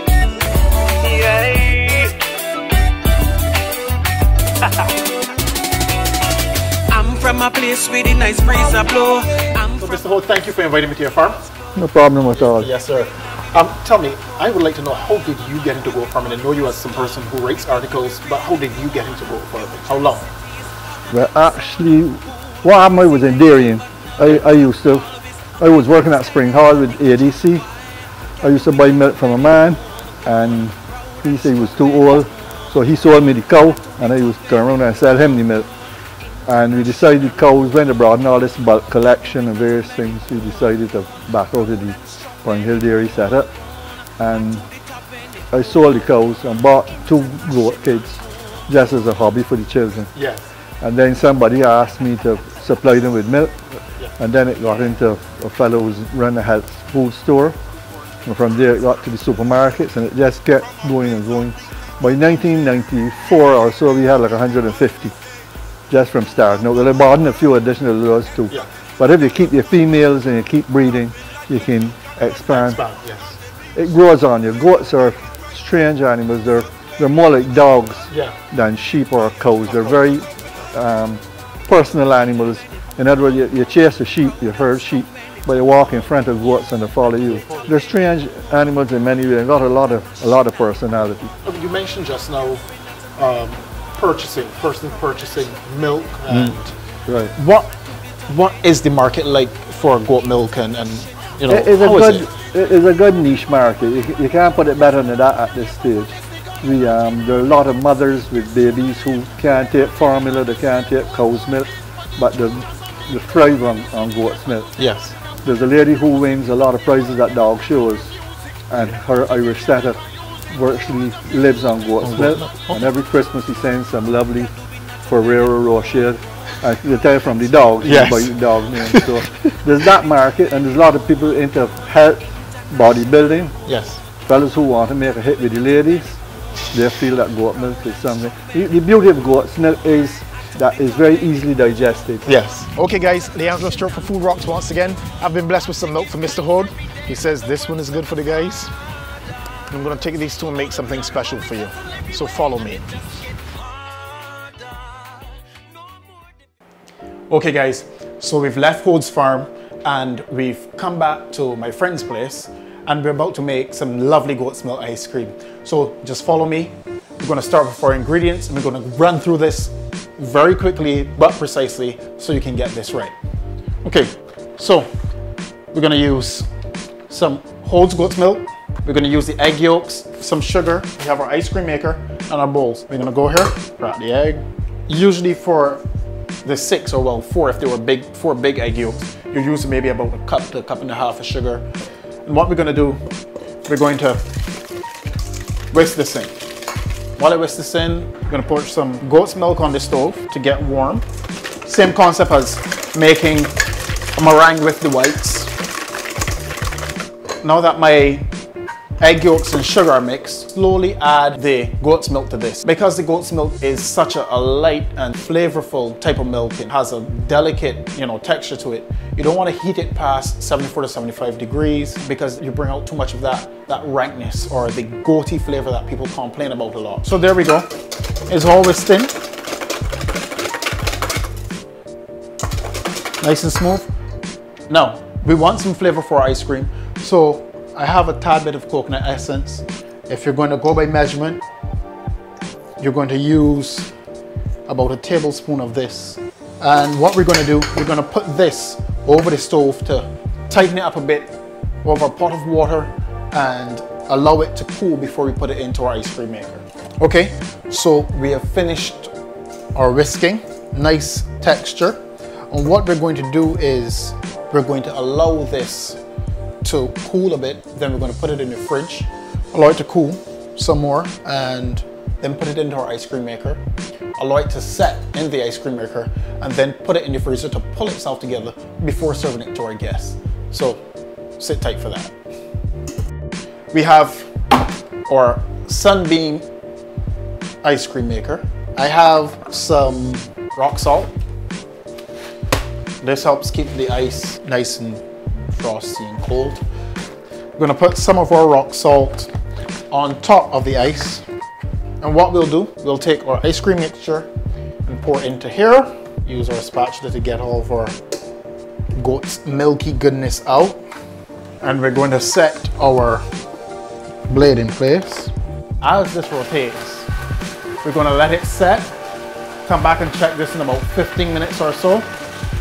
a place with a nice breeze a blow. I'm So, Mr. Hoad, thank you for inviting me to your farm. No problem at all. Yes, sir. Um, tell me, I would like to know how did you get into goat farming? I know you as some person who writes articles, but how did you get into goat farming? How long? Well, actually, what happened, I was in dairying. I, I used to, I was working at Spring Hall with ADC. I used to buy milk from a man, and he said he was too old, so he sold me the cow, and I used to turn around and sell him the milk. And we decided cows went abroad and all this bulk collection and various things. We decided to back out of the Pine Hill Dairy setup. And I sold the cows and bought two goat kids just as a hobby for the children. Yes. And then somebody asked me to supply them with milk. And then it got into a fellow who's run a health food store. And from there it got to the supermarkets and it just kept going and going. By 1994 or so we had like 150 just from start. I bought in a few additional laws too. Yeah. But if you keep your females and you keep breeding, you can expand. Expand, yes. It grows on you. Goats are strange animals. They're they're more like dogs Yeah. than sheep or cows. They're very um, personal animals. In other words, you, you chase a sheep, you herd sheep, but you walk in front of goats and they follow you. They're strange animals in many ways. They've got a lot of a lot of personality. You mentioned just now um, purchasing, person purchasing milk and Right. what what is the market like for goat milk and, and you know It is a good it? it is a good niche market. You, you can't put it better than that at this stage. We um, there are a lot of mothers with babies who can't take formula, they can't take cow's milk, but they, they thrive on, on goat's milk. Yes. There's a lady who wins a lot of prizes at dog shows, and her Irish setter virtually lives on goat's milk. And every Christmas he sends some lovely Ferrero Rocher. I can tell from the dogs, Yes. by the dog name. So there's that market, and there's a lot of people into health, bodybuilding, Yes. fellas who want to make a hit with the ladies. They feel that goat milk is something. The, the beauty of goat's milk is that it's very easily digested. Yes. Okay, guys, Leandro Stewart for Food Rocks once again. I've been blessed with some milk from Mr. Hoad. He says this one is good for the guys. I'm gonna take these two and make something special for you. So follow me. Okay, guys, so we've left Hoad's farm and we've come back to my friend's place and we're about to make some lovely goat's milk ice cream. So just follow me. We're gonna start with our ingredients and we're gonna run through this very quickly but precisely so you can get this right. Okay, so we're gonna use some Hoad's goat's milk. We're gonna use the egg yolks, some sugar. We have our ice cream maker and our bowls. We're gonna go here, crack the egg. Usually for the six or well four if they were big, four big egg yolks, you're using maybe about a cup to a cup and a half of sugar. And what we're gonna do, we're going to whisk this in. While I whisk this in, I'm gonna pour some goat's milk on the stove to get warm. Same concept as making a meringue with the whites. Now that my egg yolks and sugar mixed, slowly add the goat's milk to this. Because the goat's milk is such a, a light and flavorful type of milk, it has a delicate, you know, texture to it. You don't want to heat it past 74 to 75 degrees because you bring out too much of that, that rankness or the goaty flavor that people complain about a lot. So there we go. It's all whisked in. Nice and smooth. Now, we want some flavor for our ice cream. So I have a tad bit of coconut essence. If you're going to go by measurement, you're going to use about a tablespoon of this. And what we're going to do, we're going to put this over the stove to tighten it up a bit over a pot of water and allow it to cool before we put it into our ice cream maker. Okay, so we have finished our whisking, nice texture. And what we're going to do is we're going to allow this to cool a bit, then we're going to put it in the fridge, allow it to cool some more, and then put it into our ice cream maker, allow it to set in the ice cream maker, and then put it in the freezer to pull itself together before serving it to our guests. So sit tight for that. We have our Sunbeam ice cream maker. I have some rock salt. This helps keep the ice nice and frosty and cold. We're gonna put some of our rock salt on top of the ice. And what we'll do, we'll take our ice cream mixture and pour it into here. use our spatula to get all of our goat's milky goodness out. And we're going to set our blade in place. As this rotates, we're going to let it set, come back and check this in about 15 minutes or so,